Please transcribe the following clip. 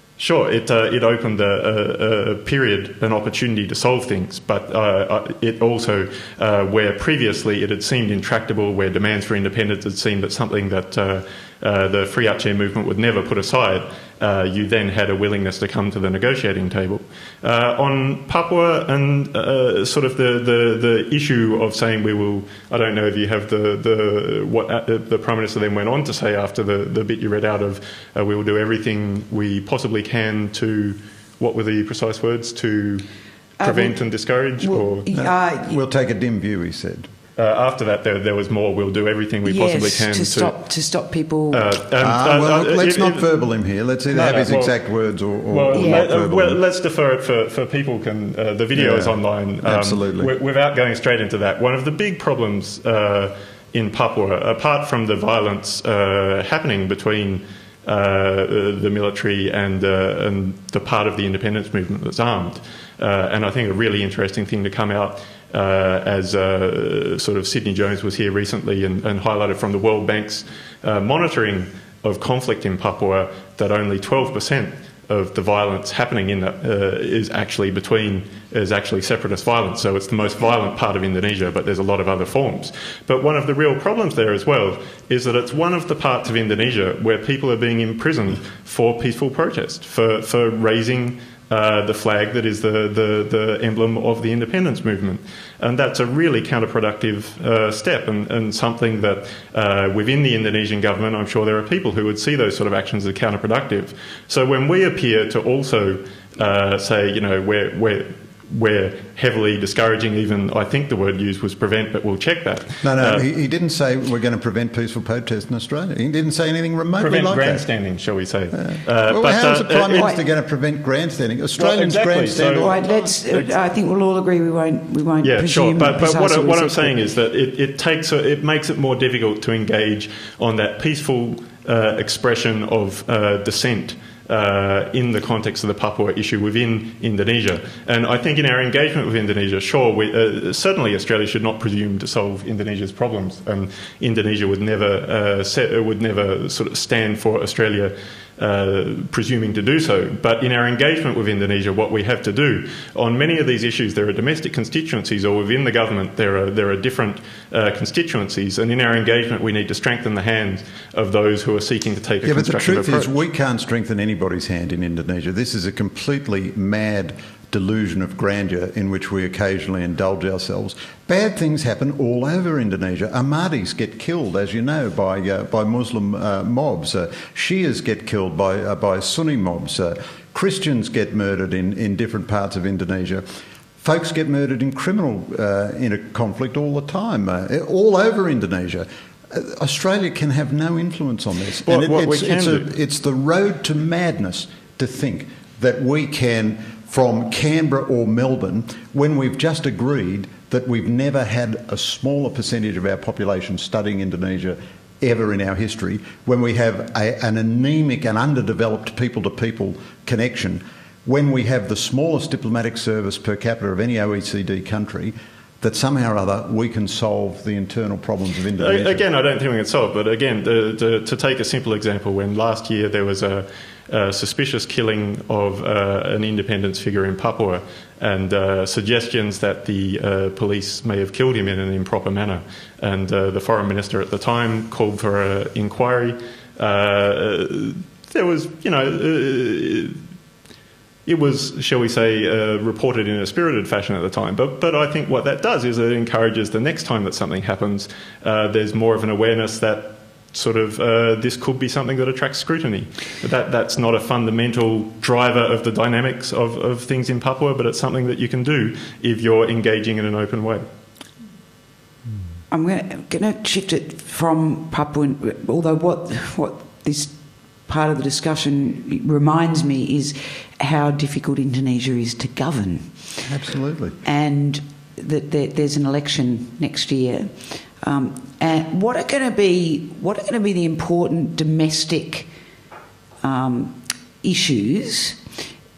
Sure, it, uh, it opened a, a, a period, an opportunity to solve things, but uh, uh, it also, uh, where previously it had seemed intractable, where demands for independence had seemed that something that uh, the Free Aceh movement would never put aside, uh, you then had a willingness to come to the negotiating table. Uh, on Papua and uh, sort of the, the, the issue of saying we will, I don't know if you have the, the what uh, the Prime Minister then went on to say after the, the bit you read out of, uh, we will do everything we possibly can to, what were the precise words, to prevent well- and discourage? or Uh, We'll take a dim view, he said. Uh, after that, there, there was more, we'll do everything we possibly can to stop to stop people. Uh, and, Ah, uh, well, uh, let's if- not if- verbal him here. Let's either No, have no, his well- exact words or, or, Well, or Yeah. not uh, well, let's defer it for, for people can. Uh, the video is online. Um, absolutely. wi- without going straight into that, one of the big problems uh, in Papua, apart from the violence uh, happening between uh, uh, the military and, uh, and the part of the independence movement that's armed, uh, and I think a really interesting thing to come out. Uh, as uh, sort of Sidney Jones was here recently and, and highlighted from the World Bank's uh, monitoring of conflict in Papua that only 12% of the violence happening in that uh, is actually between is actually separatist violence. So it's the most violent part of Indonesia, but there's a lot of other forms. But one of the real problems there as well is that it's one of the parts of Indonesia where people are being imprisoned for peaceful protest, for for raising. Uh, the flag that is the, the, the emblem of the independence movement. And that's a really counterproductive uh, step and, and something that uh, within the Indonesian government, I'm sure there are people who would see those sort of actions as counterproductive. So when we appear to also uh, say, you know, we're, we're, we're heavily discouraging, even I think the word used was prevent, but we'll check that. No, no, Uh, he, he didn't say we're going to prevent peaceful protest in Australia. He didn't say anything remotely prevent like that. grandstanding, shall we say. Uh, Well, but, how's uh, the Prime it- Minister going to prevent grandstanding? Australians exactly, grandstand so- all right, let's. Uh, I think we'll all agree we won't. We won't. Yeah, sure. presume But, but what, precisely I- what I'm saying is that it, it takes a, it makes it more difficult to engage on that peaceful uh, expression of uh, dissent. Uh, in the context of the Papua issue within Indonesia. And I think in our engagement with Indonesia, sure, we, uh, certainly Australia should not presume to solve Indonesia's problems. And Indonesia would never, uh, set, would never sort of stand for Australia uh, presuming to do so. But in our engagement with Indonesia, what we have to do on many of these issues, there are domestic constituencies, or within the government, there are there are different uh, constituencies. And in our engagement, we need to strengthen the hands of those who are seeking to take a Yeah, but the truth approach. is, we can't strengthen anybody's hand in Indonesia. This is a completely mad delusion of grandeur in which we occasionally indulge ourselves. Bad things happen all over Indonesia. Ahmadis get killed, as you know, by uh, by Muslim uh, mobs. Uh, Shias get killed by uh, by Sunni mobs. Uh, Christians get murdered in, in different parts of Indonesia. Folks get murdered in criminal uh, in a conflict all the time, uh, all over Indonesia. Uh, Australia can have no influence on this. What- and what we it's, can it's, a, it's the road to madness to think that we can, from Canberra or Melbourne, when we've just agreed that we've never had a smaller percentage of our population studying Indonesia ever in our history, when we have a, an anemic and underdeveloped people to people connection, when we have the smallest diplomatic service per capita of any OECD country, that somehow or other we can solve the internal problems of Indonesia. Again, I don't think we can solve, but again, to take a simple example, when last year there was a, a suspicious killing of uh, an independence figure in Papua and uh, suggestions that the uh, police may have killed him in an improper manner, and uh, the foreign minister at the time called for an inquiry. Uh, there was, you know, uh, it was, shall we say, uh, reported in a spirited fashion at the time. But, but I think what that does is it encourages the next time that something happens, uh, there's more of an awareness that sort of uh, this could be something that attracts scrutiny. That, that's not a fundamental driver of the dynamics of, of things in Papua, but it's something that you can do if you're engaging in an open way. I'm going to shift it from Papua, although what what this part of the discussion reminds me is how difficult Indonesia is to govern. Absolutely. And that there's an election next year. Um, and what are going to be what are going to be the important domestic um, issues